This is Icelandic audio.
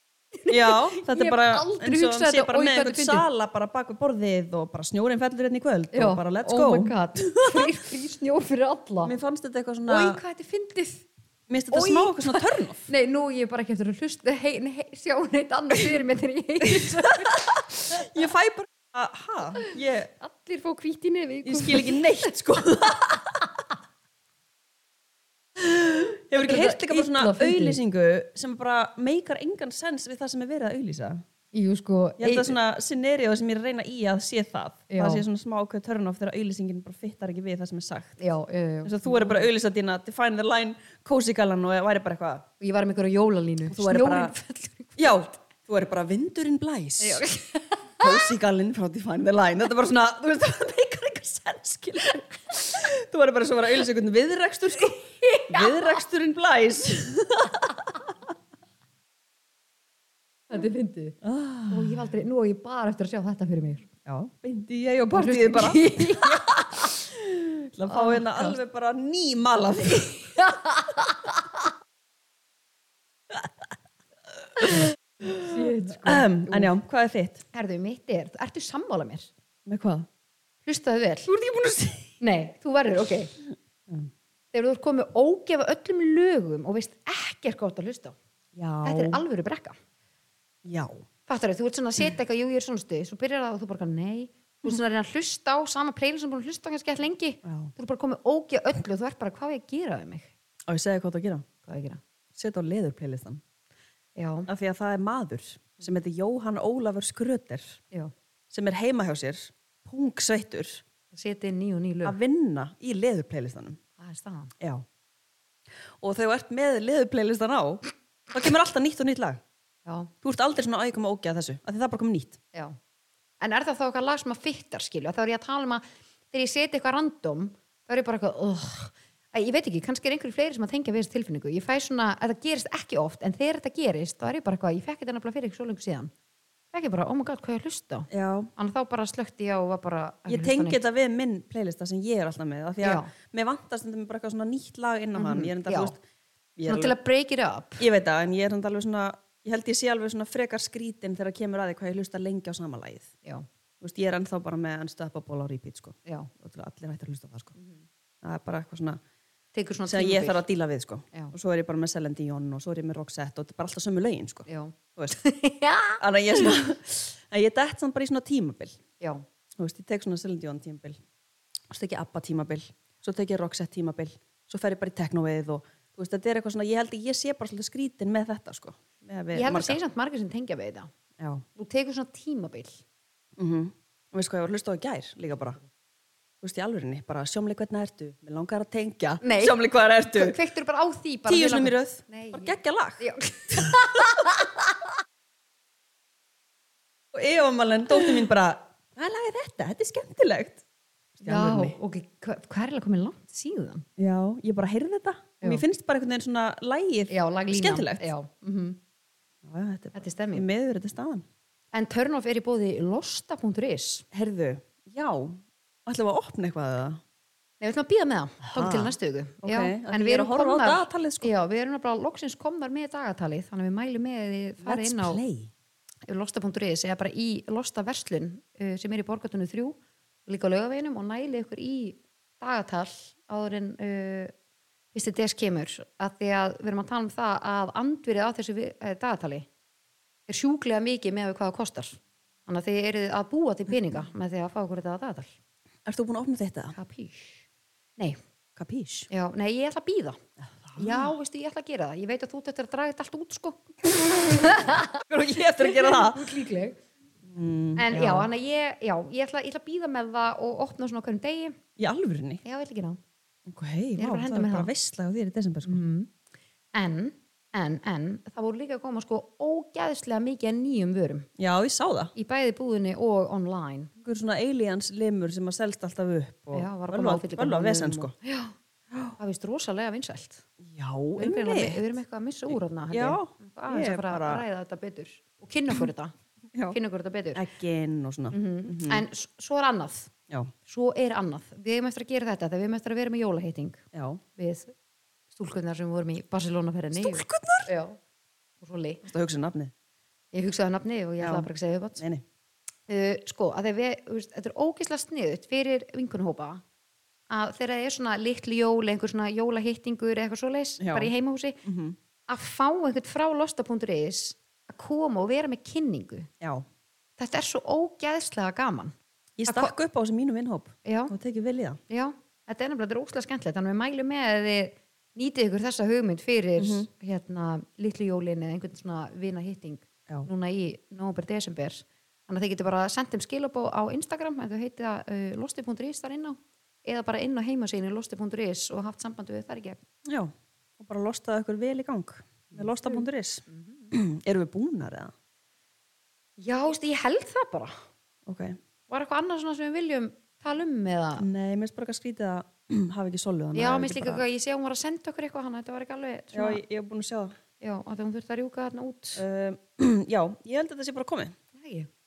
Já, þetta Ég er bara hef aldrei eins og hugsað hann sé þetta, bara oj, með hvað þetta einhvern er fyndið. sala bara bak við borðið og bara snjórin fellur hérna í kvöld Já, og bara let's oh go my god Frí, frí snjó fyrir alla Mér fannst þetta eitthvað svona Ói, hvað þetta er fyndið Mér finnst þetta Oj, smá eitthvað svona törn Nei, nú ég er bara ekki eftir að hlusta hei, nei, sjá neitt annað fyrir mér þegar ég heiti Ég fæ bara, ha, ég, Allir fá hvíti nefi ég skil ekki neitt sko Hefur ekki heyrt líka bara svona Illa fyndið. auðlýsingu sem bara meikar engan sens við það sem er verið að auðlýsa Jú, sko Ég held ein- að svona scenario sem ég er að reyna í að sé það Já. það sé svona smá okkur törn þegar auðlýsingin bara fittar ekki við það sem er sagt Já, já, já eins og þú eru bara auðlýsað dýna define the line, cozy galan og væri bara eitthvað Og ég var með einhverja jólalínu þú væri bara- fellur í- já, þú eru bara vindurinn blæs cozy galan frá define the line þetta er bara svona, þú veist, það meikar eitthvað sennskil þú eru bara svo að vera auðlýsað einhvern viðrekstur sko viðreksturinn blæs Þetta er fyndið Ah. Og ég var aldrei, nú og ég bara eftir að sjá þetta fyrir mér já, beindi ég og partíð bara Það fá hérna alveg bara ný malað Shit, sko. um, En já, hvað er þitt? Herðu, mitt er, ertu sammála mér? Með hvað? Hlustaðu vel Þú ert ekki búin að segja Nei, þú verður, ok Þegar þú ert komið ógefa öllum lögum og veist ekkert hvað þú ert að hlusta á Já, Þetta er alvöru brekka já, Fattar þú, þú ert svona að setja eitthvað, jú ég er svona stuð Svo byrjar það og þú bara, nei Þú ert svona að reyna að hlusta á sama preil sem búin að hlusta á kannski eftir lengi Já. Þú ert bara komið ógefa öllu og þú ert bara, hvað á ég að gera við mig? á ég segja hvað það að gera Hvað á ég að gera? Sett á leður playlistan Já, af því að það er maður sem heitir Jóhann Ólafur Skröter já, sem er heima hjá sér, pungsveittur setja inn ný og ný lög að vinna í leðurplaylistanum Það er staðan Já og þegar þú ert með leðurplaylistan á þá kemur alltaf nýtt og nýtt lag Já, Þú ert aldrei svona ægum að ógja þessu af því það er bara komið nýtt Já. En er það þá eitthvað lag sem að fittar, skilju? Þá er ég að tala um að þegar ég seti eitthvað random, þá er ég bara eitthvað, oh. Æ, ég veit ekki, kannski er einhverju fleiri sem að tengja við þessu tilfinningu. Ég fæ svona, að það gerist ekki oft, en þegar þetta gerist, þá er ég bara eitthvað, ég fekk þetta nefnilega fyrir ekki svo lengur síðan. Fekk ég bara, oh my god, hvað ég hlusta á? Já Þannig þá bara slökti ég á og var bara... Ég tengi þetta við minn playlista sem ég er alltaf með af því að Já. Mhm. mér vantast þetta bara eitthvað svona nýtt lag innan hann Ég er enda, já. þú veist ég, er Svona til alveg, að break it up. ég veit það, en ég er enda alveg svona ég held ég sé alveg svona frekar skrítin þegar kemur að því hvað ég hlusta lengi á sama lagið Já, Þú veist, ég er ennþá bara með unstoppable á repeat sko. já. og til að allir hættir að hlusta á það sko. það er bara eitthvað svona Tekur Mhm. svona sem ég þarf að díla við sko. Já. og svo er ég bara með Celine Dion og svo er ég með Roxette og þetta er bara alltaf sömu lögin sko. Já, Þú veist. þannig að ég er svona að ég dett samt bara í svona tímabil já, Þú veist, ég tek svona Celine Dion tímabil svo tek ég Abba tímabil svo tek ég Roxette tímabil svo fer ég bara í teknóið og þú veist, þetta er eitthvað svona ég held að ég sé bara svolítið skrítin með þetta sko. ég held að segja samt margir sem tengja við þetta. Já. Þú tekur svona tímabil. Mm -hmm. Og veist hvað, ég var að hlusta á í gær líka bara. Þú veist, í alvörinni, bara sjómleik hvernig ertu, mér langar að tengja, Nei. sjómleik hvað ertu. Kveiktur bara á því bara Tíu mig sinum í langar- röð, Nei, bara ég- geggja lag. Já. Og yfirmalen, dóttir mín bara, hvað lag er þetta? Þetta er skemmtilegt. Þú veist, í Já, alvörunni. ok, hva- hvað er alveg komið langt síðan? Já, ég bara heyrði þetta. Já. og Mér finnst bara einhvern veginn svona lægið skemmtilegt. Já, mhm. Já, já, þetta er, Þetta bara- er stemming. Í meður þetta er staðan. En turn-off er í bóði losta.is Herðu, já, ætlum við að opna eitthvað eða? Nei, við ætlum að býða með það, þá til næstu viku Ok, Já, af en því við ég er erum að horfa á komnar dagatalið, sko. Já, við erum nefnilega loksins komnar með dagatalið þannig að við mælum með að þið farið Let's inn á play. losta.is eða bara í losta verslun uh, sem er í borgatunni 3 líka á laugaveginum og nælið ykkur í dagatal áður en uh, fyrsti des kemur að því að við erum að tala um það að andvirið á þessu vi- eh, dagatali er sjúklega mikið með hvað það kostar þannig að þið eruð að búa til peninga með því að fá ykkur þetta dagatal Ertu búin að opna þetta? Kapís? Nei, Kapís? já, nei, ég ætla að býða Já, veistu, ég ætla að gera það Ég veit að þú ert eftir að draga þetta allt út, sko Ég eftir að gera það. Líkleg Mm, En já, hann að ég, já, ég ætla, ég ætla að býða með það og opna svona okkur um degi Já, Í alvörinni? ég ætla að gera það Ok, hey, Ég er vá, bara að það henda er mér bara það. veistlega á þér í desember sko. Mm. En, en, en, það voru líka að koma sko ógæðslega mikið af nýjum vörum Já, ég sá það. Í bæði búðinni og online Einhver svona aliens limur sem að selst alltaf upp og Já, var að koma völva- áfyllingar völva með vesen honum sko. og- Já, það vist rosalega vinsælt Já, Við erum, greinilega- einmitt. við erum eitthvað að missa úr hana Já, Aðeins ég að fara bara- að ræða þetta betur Og kynna okkur þetta Já. Mhm. finna ykkur þetta betur Eggin og svona. Mhm. en s- svo er annað Já, svo er annað, við eigum eftir að gera þetta þegar við eigum eftir að vera með jólaheiting já. við stúlkunnar sem vorum í Barcelona-ferðinni Stúlkunnar? Já, og svo lið Þú veist að hugsa um nafnið. Ég hugsaði að nafni og ég Já. ætlaði bara ekki að segja upp átt Nei, nei. uh, sko, að þegar við, þú veist, þetta er ógeðslega sniðut fyrir vinkunhópa að þegar það er svona litli jól einhver svona jólahittingur eða eitthvað svoleiðis Já. Mhm. bara í heimahúsi, að fá einhvern frá losta.is að koma og vera með kynningu Já. þetta er svo ógeðslega gaman Ég Að stakk upp á þessu mínu vinnhóp Já. og tekið vel í það. já, þetta er nefnilega þetta er ógeðslega skemmtilegt þannig að við mælum með að þið nýtið ykkur þessa hugmynd fyrir hérna, litli jólin eða einhvern svona vinahitting Já. núna í november, desember þannig að þið getur bara sendt þeim skilabó á Instagram en þau heitið að uh, losti.is þar inn á eða bara inn á heimasíðinu losti.is og haft samband við þar í gegn Já. Og bara lostaði okkur vel í gang Mhm. með losta.is. Erum við búnar eða? Já, veist, ég held það bara Ok. Var eitthvað annað svona sem við viljum tala um eða Nei, mér finnst bara eitthvað skrítið að hafa ekki solu. Já, mér slíka eitthvað, ég sé að hún var að senda okkur eitthvað hana, þetta var ekki alveg Já, svona, ég, ég hef búin að sjá það. Ehm, já, að því hún þurfti að rjúka þarna út Uh, já, ég held að þetta sé bara komið. Nei,